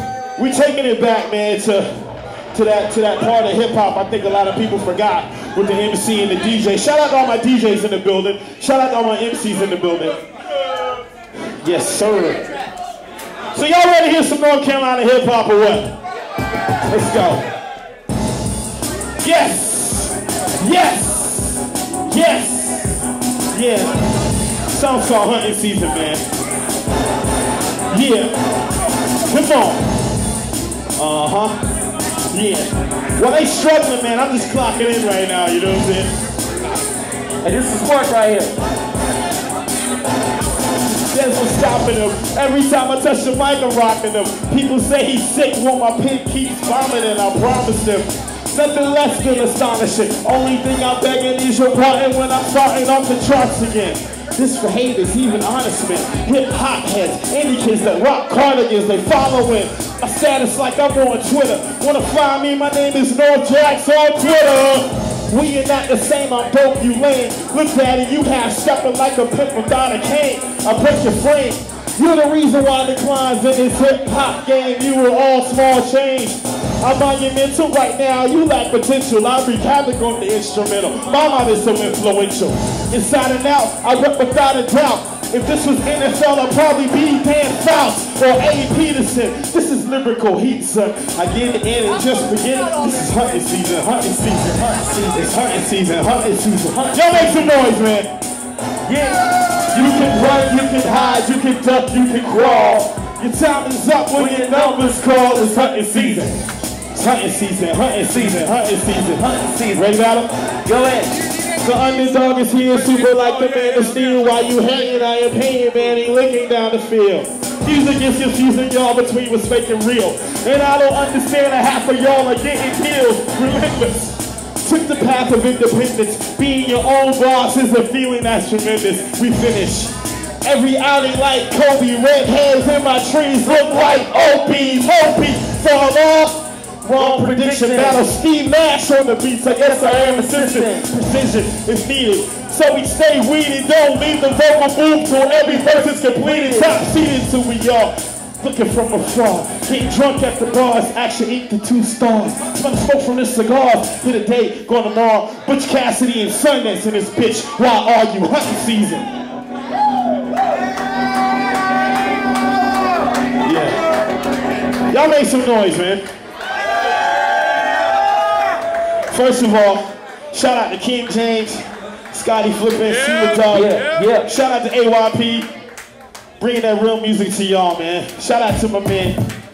We're taking it back, man, to to that to that part of hip hop. I think a lot of people forgot with the MC and the DJ. Shout out to all my DJs in the building. Shout out to all my MCs in the building. Yes, sir. So y'all ready to hear some North Carolina hip hop or what? Let's go. Yes! Yes! Yes! Yeah. Sounds called hunting season, man. Yeah. Come on. Uh-huh. Yeah. Well, they struggling, man. I'm just clocking in right now, you know what I'm saying? And this is work right here. There's no stopping him. Every time I touch the mic, I'm rocking him. People say he's sick when my pig keeps vomiting. And I promise him. Nothing less than astonishing. Only thing I'm begging is your pardon when I'm starting off the charts again. This for haters, even honest men, hip hop heads, any kids that rock cardigans, they following. My status like I'm on Twitter. Wanna find me? My name is North Jaxx on Twitter. We are not the same, I'm dope, you lame. Look at it, you have stepping like a pimp without a cane. I break your frame. You're the reason why declines in this hip hop game. You were all small change. I'm monumental right now, you lack potential. I wreak havoc on the instrumental. My mind is so influential. Inside and out, I rep without a doubt. If this was NFL, I'd probably be Dan Fouts or A. Peterson. This is lyrical heat, sir. I get in and just it. This is hunting season, hunting season, hunting season. It's hunting season, hunting season. Y'all make some noise, man. Yeah. You can run, you can hide, you can duck, you can crawl. Your time is up when your number's called. It's hunting season. Hunting season, hunting season, hunting season, hunting season. Ready, battle? Go ahead. The underdog is here, super like the man of steel. While you hanging, I am paying, man. He looking down the field. Music is confusing y'all between what's making real. And I don't understand a half of y'all are getting killed. Relentless. Took the path of independence. Being your own boss is a feeling that's tremendous. We finish. Every alley like Kobe, red hairs in my trees look like Opie. Opie fall off. Wrong prediction. Battle Steve Nash on the beats. I guess I am assistant. Precision is needed. So we stay weeded. Don't leave the vocal booth till every verse is completed. Top seated till we all looking from afar. Getting drunk at the bars, actually eat the two stars. Smell smoke from this cigars. Hit a day, going tomorrow. Butch Cassidy and Sundance in this bitch. Why are you hunting season? Yeah. Y'all make some noise, man. First of all, shout out to King James, Scotty Flippin, yeah, Dog. Yeah, yeah. Shout out to AYP, bringing that real music to y'all, man. Shout out to my man,